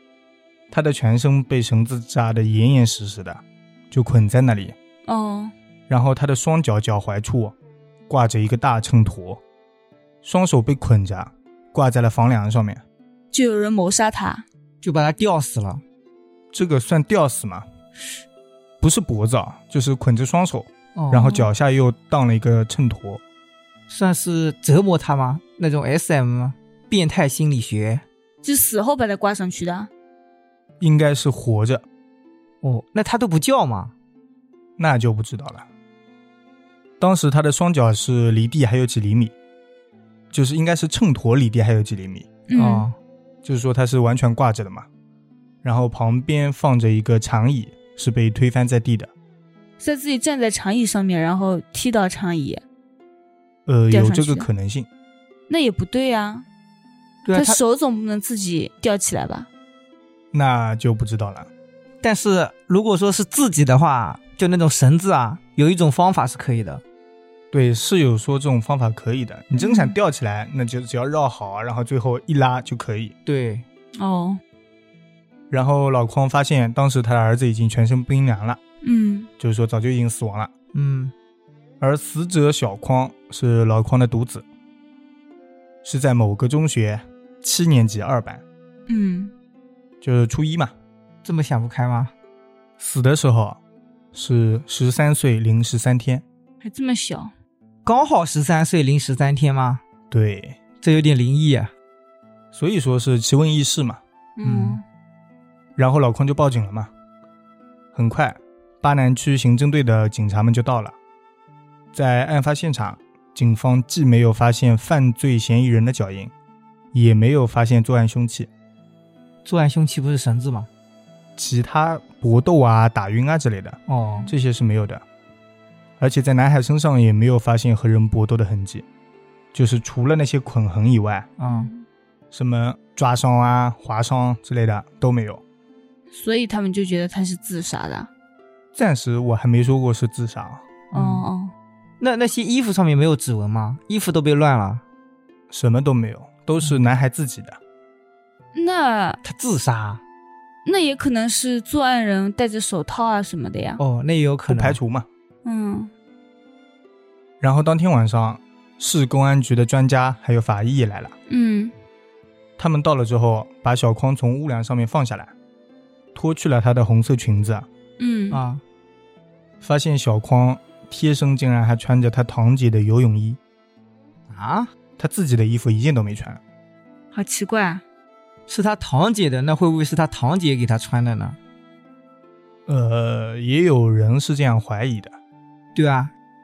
他的全身被绳子扎得严严实实的，就捆在那里。哦，然后他的双脚脚踝处啊挂着一个大秤砣，双手被捆着，啊挂在了房梁上面。就有人谋杀他。就把它吊死了？这个算吊死吗？不是脖子啊，就是捆着双手，哦然后脚下又当了一个秤砣。算是折磨他吗？那种 SM 吗变态心理学？就死后把他挂上去的，应该是活着，哦，那他都不叫吗？那就不知道了。当时他的双脚是离地还有几厘米，就是应该是秤砣离地还有几厘米，嗯、哦，就是说他是完全挂着的嘛。然后旁边放着一个长椅，是被推翻在地的。在自己站在长椅上面，然后踢到长椅，呃，吊有上这去个的可能性。那也不对啊。对啊，他他手总不能自己吊起来吧？那就不知道了。但是如果说是自己的话，就那种绳子啊，有一种方法是可以的。对，是有说这种方法可以的。你真嗯想吊起来，那就只要绕好，啊然后最后一拉就可以。对，哦，然后老匡发现，当时他的儿子已经全身冰凉了，嗯就是说早就已经死亡了。嗯，而死者小匡是老匡的独子，是在某个中学七年级二班，嗯，就是初一嘛。这么想不开吗？死的时候是十三岁零十三天。还这么小，刚好十三岁零十三天吗？对，这有点灵异啊。所以说是奇闻异事嘛。嗯嗯然后老匡就报警了嘛。很快，巴南区刑侦队的警察们就到了。在案发现场，警方既没有发现犯罪嫌疑人的脚印，也没有发现作案凶器，作案凶器不是绳子吗？其他搏斗啊、打晕啊之类的哦，这些是没有的。而且在男孩身上也没有发现和人搏斗的痕迹，就是除了那些捆痕以外，嗯啊、什么抓伤啊、划伤之类的都没有。所以他们就觉得他是自杀的。暂时我还没说过是自杀啊，哦哦，那那些衣服上面没有指纹吗？衣服都被乱了，什么都没有，都是男孩自己的。那他自杀？那也可能是作案人哦戴着手套啊什么的呀。哦，那也有可不能。排除嘛。嗯然后当天晚上，市公安局的专家还有法医也来了。嗯他们到了之后，把小匡从屋梁上面放下来，脱去了她的红色裙子，嗯啊，发现小匡贴身竟然还穿着她堂姐的游泳衣，啊，她自己的衣服一件都没穿。好奇怪啊。是他堂姐的，那会不会是他堂姐给他穿的呢？呃，也有人是这样怀疑的。对啊，